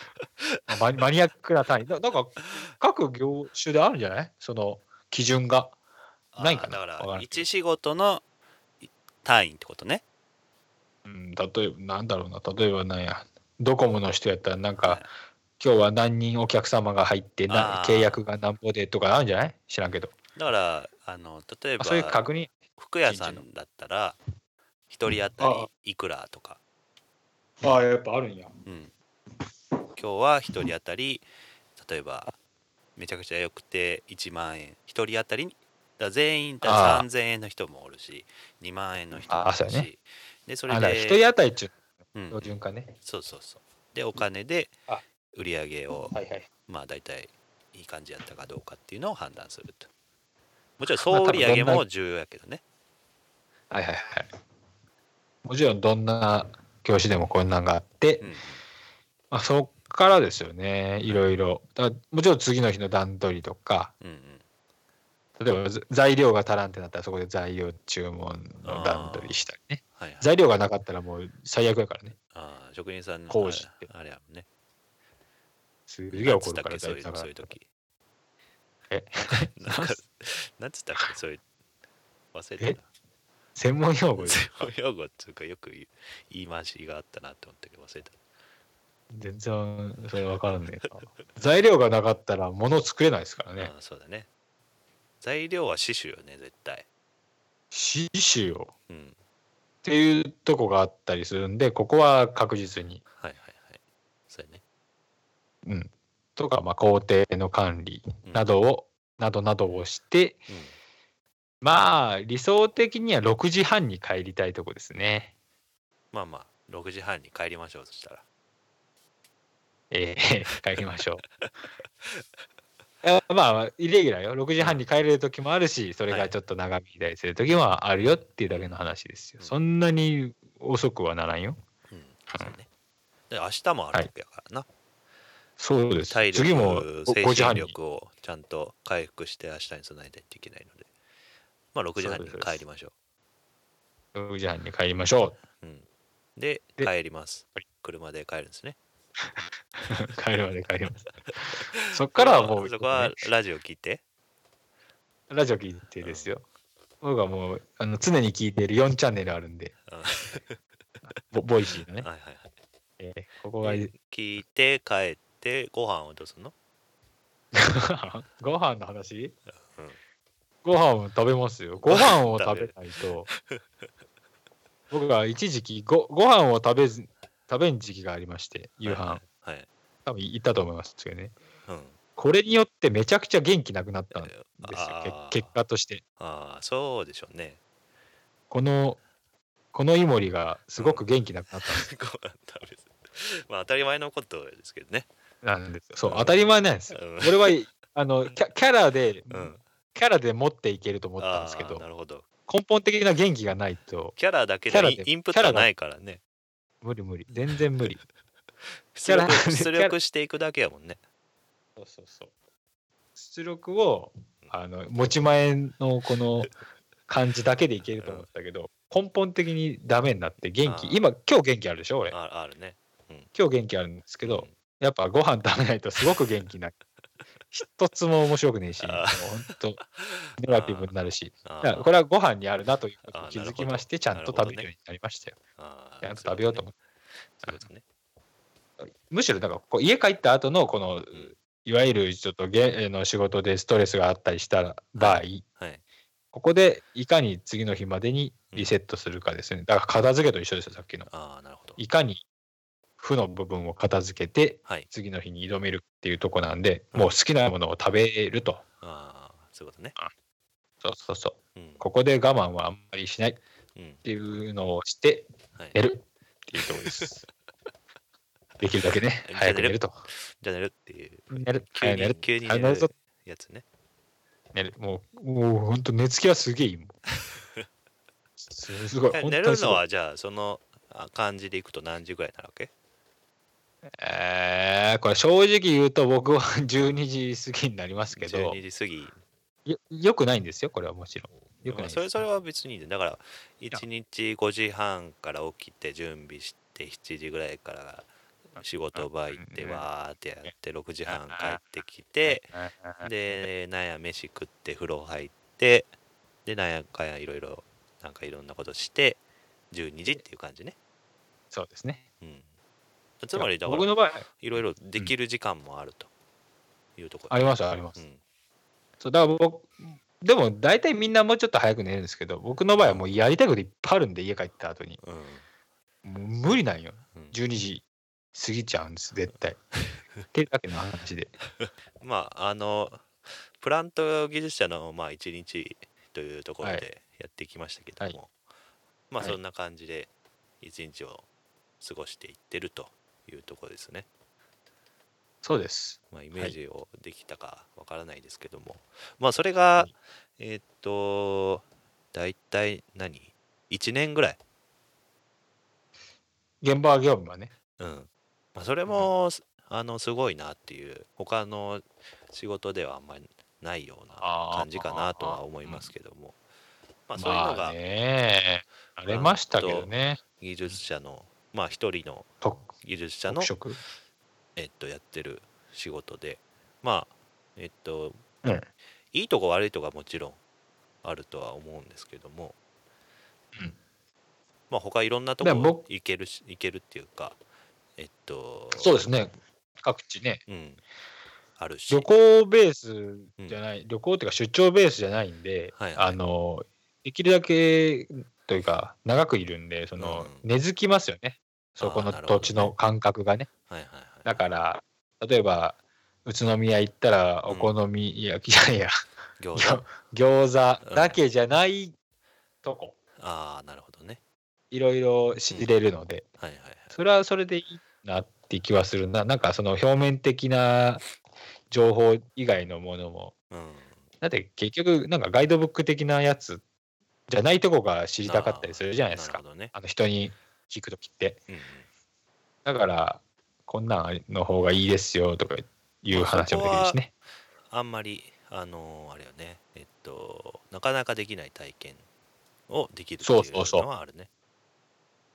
あマニマニアックな単位だなんか各業種であるんじゃないその基準が。 ないかあなーだわかからんけど一仕事のい単位ってことねうん例えばなんだろうな例えばなんやドコモの人やったらなんか、はい今日は何人お客様が入ってなあー契約が何歩でとかあるんじゃない知らんけどだからあの例えあばそういう確認服屋さんだったら一人当たりいくらとかああやっぱあるんやうん、今日は1人当たり例えばめちゃくちゃ良くて1万円1人当たりにだから全員だあー3000円の人もおるし2万円の人もあーおそうるしやねでそあれだからで一人当たりっちゅううん標準化ね、そうそうそうでお金であ売り上げをはいはいまあ大体いい感じやったかどうかっていうのを判断するともちろん総売り上げも重要やけどねはいはいはいもちろんどんな教師でもこんなんがあって、うんまあ、そっからですよねいろいろだからもちろん次の日の段取りとかうんうん例えばざ材料が足らんってなったらそこで材料注文の段取りしたりねはいはい材料がなかったらもう最悪やからねあー職人さんの工事ってあれやもんねすげえ怒るなかんらつったっけそういうだかそうらいう時え なんかなんつったっけそういう忘れて専門用語たで専門用語っていうかよく言う言い回しがあったなと思ったけど忘れた全然それ分からんねえな材料がなかったら物作れないですからねああそうだね材料は死守よね絶対死守をっうんていうとこがあったりするんでここは確実にはいはいはいそうやねうんとかまあ工程の管理うんなどを、などなどをしてうんまあ理想的には6時半に帰りたいとこですねまあまあ6時半に帰りましょうそしたらえー 帰りましょういやまあイレギュラーよ6時半に帰れる時もあるしそれがちょっと長引いたりする時もあるよっていうだけの話ですよ、うんそんなに遅くはならんようんそうねで明日もあるわけやからな、そうです体力次も5時精半神に力をちゃんと回復して明日に備えないといけないのでまあ6時半にそうです帰りましょう6時半に帰りましょうん、でで帰りますはい。車で帰るんですね。う 帰るまで帰ります そっからはもう、そこはラジオ聞いて。ラジオ聞いてですよ、僕はもうあの常に聞いてる4チャンネルあるんでうん ボボイシーのね、はいはいえーここはがい。聞いて帰っ てご飯をどうすんの？ご飯の話、うんご飯を食べますよ。ご飯を食べない と。僕は一時期ご、ご飯を食べず、食べん時期がありまして、夕飯。はいはい、多分行ったと思いますけどね。うん、これによってめちゃくちゃ元気なくなったんですよ。けあー結果として。あーそうでしょうね この、このイモリがすごく元気なくなったん ですご飯食べず まあ当たり前のことですけどね、なんですよ。そうう、ん当たり前なんですよ。うん俺は、あのキャ、キャラで、うん、キャラで持っていけると思ったんですけあーどな、るほど根本的な元気がないと、キャラだけキャラでイでンインプッキャトラだないからね無理無理。全然無理。キ出ャラ力出力していくだけやもんね そうそうそう。出力を、あの、持ち前の この感じだけでいけると思ったけど、根本的にダメになって元気、あー今、今日元気あるでしょ、俺。ああるね今日元気あるんですけどうん、やっぱご飯食べないとすごく元気ない。一つも面白くねえし、あーもう本当ネガティブになるし、あーだからこれはご飯にあるなということあにー気なるづほどきまして、ちゃんと食べるようになりましたよ。あちゃんーと食べようと思って。そういうことねむしろなんかこう家帰った後のこのんいわゆるちょっとげの仕事でストレスがあったりした場合はいここでいかに次の日までにリセットするかですねだから片付けと一緒ですよさっきのああなるほどいかに負の部分を片付けてはい次の日に挑めるっていうとこなんでうんもう好きなものを食べるとああそういうことねそうそうそううんここで我慢はあんまりしないっうんていうのをしてはい寝 るっていうところです できるだけねじゃあ早く寝るとじゃあ寝るっていう寝る急早く寝にる急に早寝く寝るぞるやつね寝るもう、もう本当寝つきはすげえいいもん。すすごい。本寝当るにすのごい。はじゃあそのあ感じでいくと何時ぐらいになるわけえー、これ正直言うと僕は 12時過ぎになりますけど、 12時過ぎよよくないんですよ、これはもちろん。よくまなあいそでれす。それは別にいいねだから1日5時半から起きて準備して7時ぐらいから仕事場行ってうんわーってやって6時半帰ってきでて、うんでなんや飯食って風呂入ってでなんやかんやいろいろなんかいろんなことして12時っていう感じね、そうですね。うん、つまりだか僕らの場合、いろいろできる時間もあるというところあります、ありまうす。ん、そうだから僕、でも大体みんなもうちょっと早く寝るんですけど、僕の場合はもうやりたいこといっぱいあるんで、家帰った後に。うんもう無理なんよ。うん12時過ぎちゃうんです、絶対。っていうだけの話で。まああのプラント技術者のまあ一日というところはいでやってきましたけども、まあはいそんな感じで一日を過ごしていってるというところですね。そうです。まあ、イメージをできたかわからないですけども、まあそれが、はいえーっと大体何1年ぐらい、現場業務はね。うんまあ、それも、あのすごいなっていう他の仕事ではあんまりないようなあー感じかなとは思いますけども、まあ、そういうのまあがね、あれましたけどね。技術者の、まあ一人の特技術者の特、色。えっと、やってる仕事でまあえっと、うんいいとこ悪いとこはもちろんあるとは思うんですけども、うんまあ他いろんなとでこ僕行けるし行けるっていうかえっとそうですね。各地ね。うんあるし旅行ベースじゃない、旅行っていうか出張ベースじゃないんで、はいはいあの、できるだけというか、長くいるんで、その、うん根付きますよね。そこのあーなるほど土地の感覚がね。はいはいはいだから、例えば、宇都宮行ったら、お好み焼き、いやいや、餃餃子 餃子だけじゃないとこ、ああなるほどねいろいろ知れるので、はいはいはいそれはそれでいいなって気はするな。なんかその表面的な情報以外のものも。うんだって結局、なんかガイドブック的なやつじゃないとこが知りたかったりするじゃないですあかー。なるほどね、あの人に聞くときって。うんうんだから、こんなんの方がいいですよとかいう話もできるしね。あんまりあのーあれよねえっとなかなかできない体験をできるっていそううそうそうのはあるね